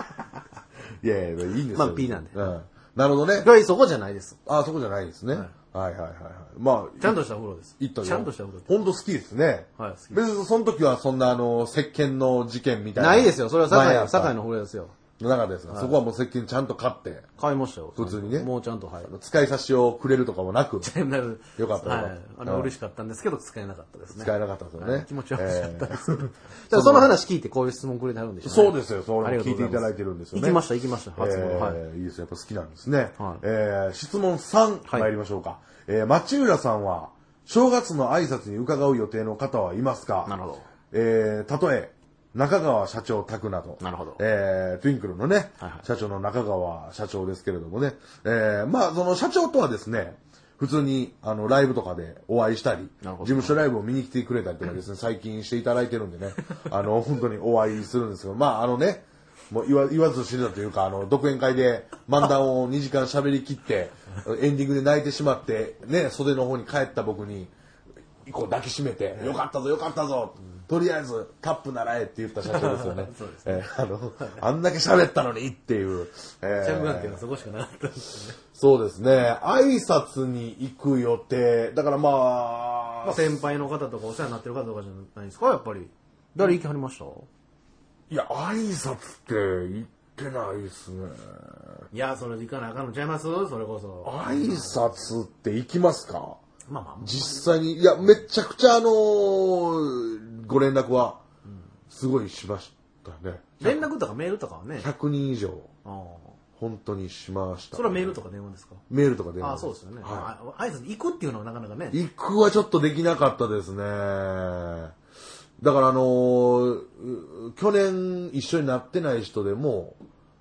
いやいや、いいんですよ。まあ P なんでうん。なるほどねい。やそこじゃないです。あ、そこじゃないですね。はいはいはいはい。まあ、ちゃんとしたお風呂です。行ったよちゃんとしたお風呂です。ほんと好きですね。はい好きです別にその時はそんなあの、石鹸の事件みたいな。ないですよ。それは前堺やっの、た堺のお風呂ですよ。の中ですが、そこはもう石鹸ちゃんと買って、買いましたよ。普通にねもうちゃんと、はい。使い差しをくれるとかも なく、使なるよかったよかったはい。あれうん嬉しかったんですけど、使えなかったですね。えなかったですよはねい。気持ち悪かったえでーす けど。だからその話聞いてこういう質問くれてはるんでしょねそうですよ、そありがれとも聞ういごてざいただますいてるんですよ行ね。きました、行きました。初物。はい。えーいいですよ、やっぱ好きなんですね。はいえー質問3、はい参りましょうか。えー、町浦さんは、正月の挨拶に伺う予定の方はいますかなるほど。えー、例え、中川社長宅など。なるほどえー、トゥインクルのね、はいはい社長の中川社長ですけれどもね。えー、まあ、その社長とはですね、普通に、あの、ライブとかでお会いしたり、なるほど事務所ライブを見に来てくれたりとかですね、最近していただいてるんで ね、あの、本当にお会いするんですけど、まあ、あのね、もう言わ言わず知れたというか、あの、独演会で漫談を2時間喋り切 って、エンディングで泣いてしまって、ね、袖の方に帰った僕に、こう抱きしめて、よかったぞ、よかったぞ、とりあえずタップ習えって言った社長ですよね。 そうですえーあの、あんだけ喋ったのにっていう。えージャムなんていうのはそこしかなかったです。そうですね。挨拶に行く予定。だからまあ、まあ先輩の方とかお世話になってる方とかじゃないですか、やっぱり。誰行きはりましたいや、挨拶って行ってないですね。いや、それ行かなあかんのちゃいますそれこそ。挨拶って行きますかまあまあ、実際に、いや、めちゃくちゃあのーご連絡は、すごいしましたね。連絡とかメールとかはね。 100人以上、あ本当にしました、あそれはメールとかか電話ですかメールとか電話ああ、そうですよね。はいあ挨拶行くっていうのはなかなかね。行くはちょっとできなかったですね。だからあのーう去年一緒になってない人でも、